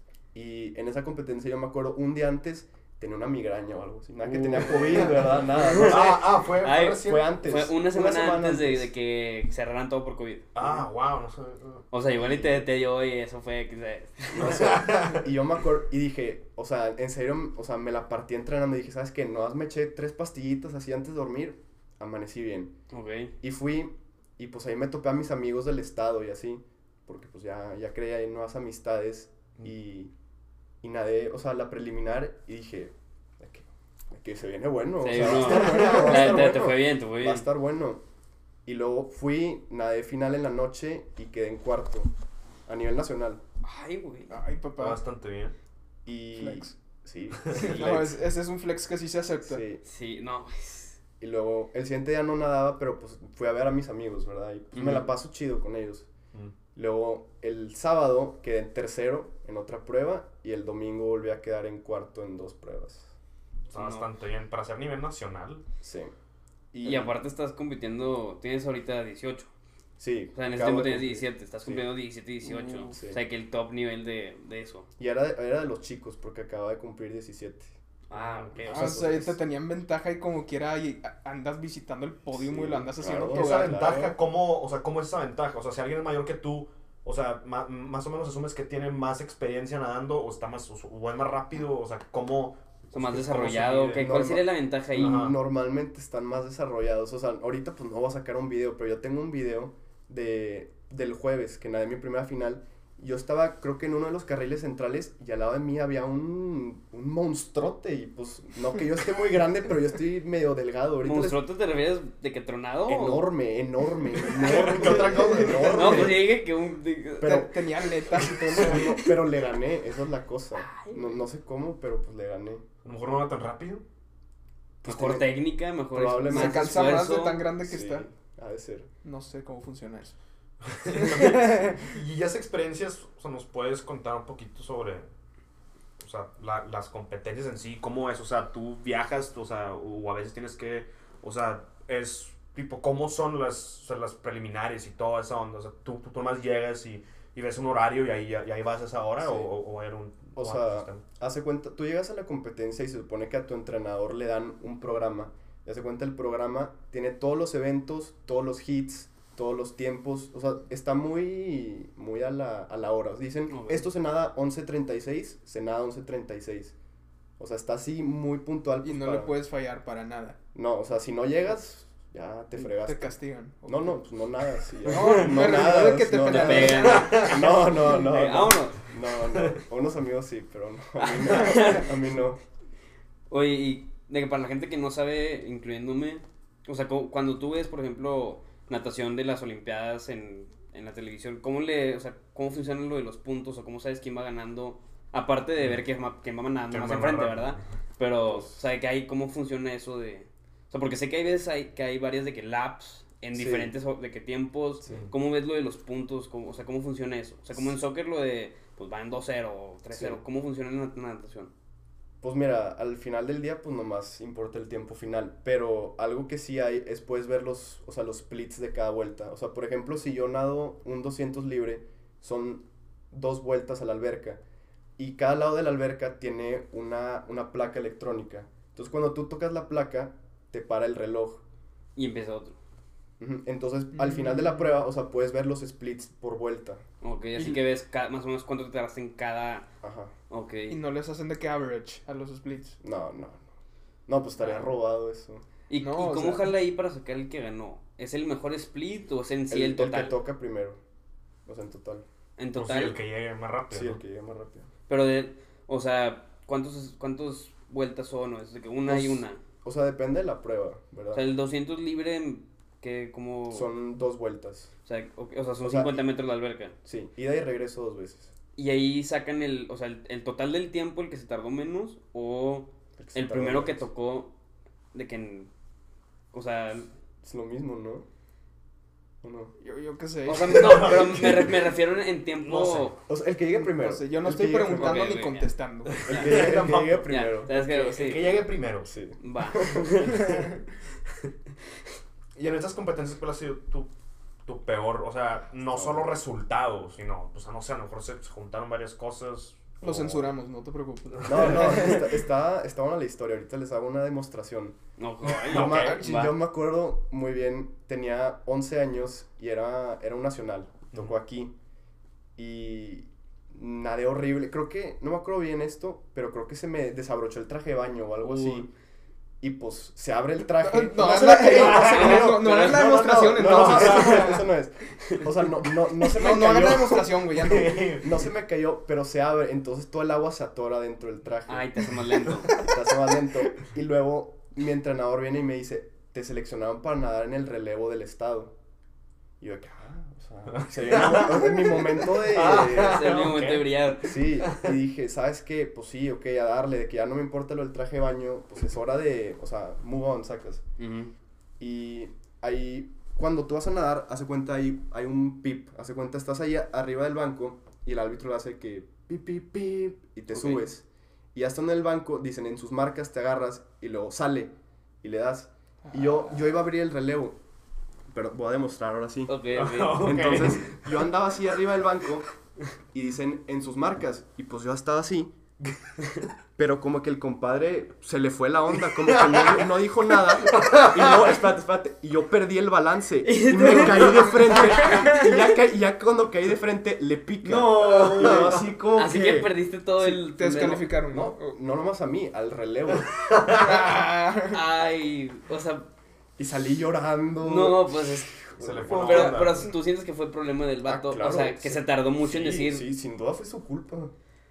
Y en esa competencia yo me acuerdo un día antes tenía una migraña o algo así, nada que tenía COVID, ¿verdad? Nada, no sé. Ah, ah, fue, fue Ay, recién. Fue antes. Uh. Fue una semana, antes, de- De, que cerraran todo por COVID. Ah, wow, no sé. O sea, igual y te, te dio y eso fue. que se- No sé. Y yo me acuerdo, y dije, o sea, en serio, o sea, me la partí entrenando y dije, ¿sabes qué? No, me eché tres pastillitas así antes de dormir, amanecí bien. Ok. Y fui, y pues ahí me topé a mis amigos del estado y así, porque pues ya, ya creía en nuevas amistades y, y nadé, o sea, la preliminar y dije, "De que, de que se viene bueno, o Sí, sea, va a no. estar bueno, va a La- estar te, te bueno, fue bien, te fue va a bien. estar bueno. Y luego fui, nadé final en la noche y quedé en cuarto a nivel nacional. Ay, güey. Ay, Está Ah, papá. bastante bien. Y... Flex. Sí. No, flex, es- ese es un flex que sí se acepta. sí. Sí, no. pues. Y luego el siguiente día no nadaba, pero pues fui a ver a mis amigos, ¿verdad? Y pues, me la Ujú. paso chido con ellos. Mm. Luego el sábado quedé en tercero en otra prueba y el domingo volví a quedar en cuarto en dos pruebas. Está No. bastante bien. Para ser nivel nacional. Sí. Y aparte estás compitiendo, tienes ahorita 18. Sí. O sea, en ese acabo tiempo de cumplir. tenías 17, estás Sí. cumpliendo 17, 18. Uh, sí. O sea, que el top nivel de, de eso. Y era de, era de los chicos porque acababa de cumplir 17. Ah, ok. Ah, O sea, o sea, ahí te tenían ventaja y como quiera y a- andas visitando el podium Sí, y lo andas haciendo claro. tu Esa Claro. ventaja, ¿cómo, o sea, ¿cómo es esa ventaja? O sea, si alguien es mayor que tú, o sea, ma- más o menos asumes que tiene más experiencia nadando o está más, o, o es más rápido, o sea, ¿cómo? o cómo más se desarrollado. mide? ok, ¿Cuál No, sería la ventaja ahí? Ajá. Normalmente están más desarrollados. O sea, ahorita pues no voy a sacar un video, pero yo tengo un video de, del jueves que nadé mi primera final. Yo estaba, creo que en uno de los carriles centrales y al lado de mí había un, un monstruote. Y pues, no que yo esté muy grande, pero yo estoy medio delgado. Ahorita les- ¿Monstruote te refieres de que tronado? o- Enorme, enorme, enorme. ¿Qué otra cosa? enorme. No, pues yo dije que un. de- Pero- Te- tenía aletas y todo O sea, eso. no, pero le gané, esa es la cosa. No, no sé cómo, pero pues le gané. A lo mejor no va tan rápido. Pues mejor tiene- técnica, mejor. Probablemente. Se más cansa más de esfuerzo. tan grande que Sí, está. Ha de ser. No sé cómo funciona eso. y esas experiencias, o sea, nos puedes contar un poquito sobre, o sea, la- las competencias en sí, cómo es, o sea, tú viajas, o sea, o a veces tienes que, o sea, es tipo, cómo son las, o sea, las preliminares y toda esa onda, o sea, tú, tú nomás llegas y, y ves un horario y ahí, y ahí vas a esa hora Sí. o, o, o hay un... O hay un sea, sistema? Hace cuenta, tú llegas a la competencia y se supone que a tu entrenador le dan un programa. Y hace cuenta el programa tiene todos los eventos, todos los hits, todos los tiempos. O sea, está muy, muy a la, a la hora. Dicen, Ok. esto se nada 11.36, se nada 11.36. O sea, está así muy puntual. Y pues, no le para- puedes fallar para nada. No, o sea, si no llegas, ya te fregaste. Te castigan. No, no, pues no nada. Sí, ya. No, me refiero nadas, de que te no, Te no, pegan. No, no, no. Eh, no. vámonos. No, no. A unos amigos sí, pero no. A mí no. A mí no. Oye, y de que para la gente que no sabe, incluyéndome, o sea, cu- cuando tú ves, por ejemplo, natación de las Olimpiadas en, en la televisión, ¿cómo le, o sea, cómo funciona lo de los puntos o cómo sabes quién va ganando? Aparte de ver quién va, quién va ganando Quién más va enfrente, ganando. ¿verdad? Pero, o sea, que hay, ¿cómo funciona eso de...? O sea, porque sé que hay veces hay, que hay varias de que laps en Sí. diferentes o- de que tiempos. Sí. ¿Cómo ves lo de los puntos? ¿Cómo- o sea, ¿cómo funciona eso? O sea, como en soccer lo de, pues van 2-0 o 3-0. Sí. ¿Cómo funciona en la, en la natación? Pues mira, al final del día, pues nomás importa el tiempo final. Pero algo que sí hay es puedes ver los, o sea, los splits de cada vuelta. O sea, por ejemplo, si yo nado un 200 libre, son dos vueltas a la alberca. Y cada lado de la alberca tiene una, una placa electrónica. Entonces, cuando tú tocas la placa, te para el reloj. Y empieza otro. Ujú, Entonces, al final de Mm. la prueba, o sea, puedes ver los splits por vuelta. Ok, así Y- que ves ca- más o menos cuánto te tardaste en cada. Ajá. Ok. Y no les hacen de que average a los splits. No, no, no. No, pues estaría Ah. robado eso. ¿Y, No, y o cómo sea- jala ahí para sacar el que ganó? ¿Es el mejor split o es en sí el, que total? toca primero. O sea, en total. en Pues sí, total. el que llegue más rápido. Sí, ¿no? el que llegue más rápido. Pero de. O sea, ¿cuántos, cuántos vueltas son? ¿O es de que una y Dos. una? O sea, depende de la prueba, O ¿verdad? sea, el 200 libre, mm, que como. Son dos vueltas. O sea, ok, o sea, son O sea, 50 metros la alberca. Sí, ida y regreso dos veces. Y ahí sacan el. O sea, el, el total del tiempo, el que se tardó menos. O que se el tarda primero que menos. tocó. De que. en- o sea, Es lo mismo, ¿no? ¿O no? Yo, yo qué sé. O sea, no, pero me, re- me refiero en tiempo. No sé. O sea, el que llegue primero. No sé, yo no el que estoy llegue preguntando ni primero. Ok, ok, ya. contestando. primero. El que llegue, el que llegue primero. Ya, sabes que El que sí. llegue primero. Sí. Va. Y en estas competencias, ¿cuál ha sido tu, tu peor? O sea, no solo resultados, sino, o sea, no sé, a lo mejor se se juntaron varias cosas. Lo o- censuramos, no te preocupes. No, no, está, está, está buena la historia. Ahorita les hago una demostración. No, Yo, joder. me- Ok, sí, va. yo me acuerdo muy bien, tenía 11 años y era, era un nacional, tocó Ujú. aquí y nadé horrible, creo que, no me acuerdo bien esto, pero creo que se me desabrochó el traje de baño o algo así Uy. y pues se abre el traje. No, no, se la- me cayó, no, se me no, cayó. no, no era No, la no, demostración, no, entonces. No, eso no es, eso no es. O sea, no, no, no se me No, no hagan la cayó. demostración, güey, ya no. No se me cayó, pero se abre, entonces todo el agua se atora dentro del traje Ay, te hace más lento. te hace más lento. Y luego mi entrenador viene y me dice, te seleccionaron para nadar en el relevo del estado. Y yo de que, ah, o sea, sería mi, mo- o sea, mi momento de... Es el ok. momento de brillar. Sí, y dije, ¿sabes qué? Pues sí, ok, a darle, de que ya no me importa lo del traje de baño, pues es hora de, o sea, move on, sacas. Ujú. Y ahí, cuando tú vas a nadar, hace cuenta ahí, hay un pip, hace cuenta estás ahí a- arriba del banco y el árbitro le hace que pip, pip, pip, y te Ok. subes. Y ya estando en el banco, dicen en sus marcas, te agarras y luego sale y le das. Ah. Y yo, yo iba a abrir el relevo, pero voy a demostrar ahora sí. Ok, Ok. ok. Entonces, yo andaba así arriba del banco y dicen en sus marcas. Y pues yo estaba así. Pero como que el compadre se le fue la onda, como que no, no dijo nada. Y no, espérate, espérate. Y yo perdí el balance. Y me caí de frente. Y ya, ca- y ya cuando caí de frente, le pica. No. Y yo así como Así que perdiste todo el. Te descalificaron, No, ¿no? no nomás a mí, al relevo. ah, primero. Ay, o sea, Y salí llorando. no, pues es. Se le fue la Pero, onda. Ah, pero tú sientes que fue problema del vato. claro, o sea, que sí. se tardó mucho en Sí, decir. Sí, sin duda fue su culpa.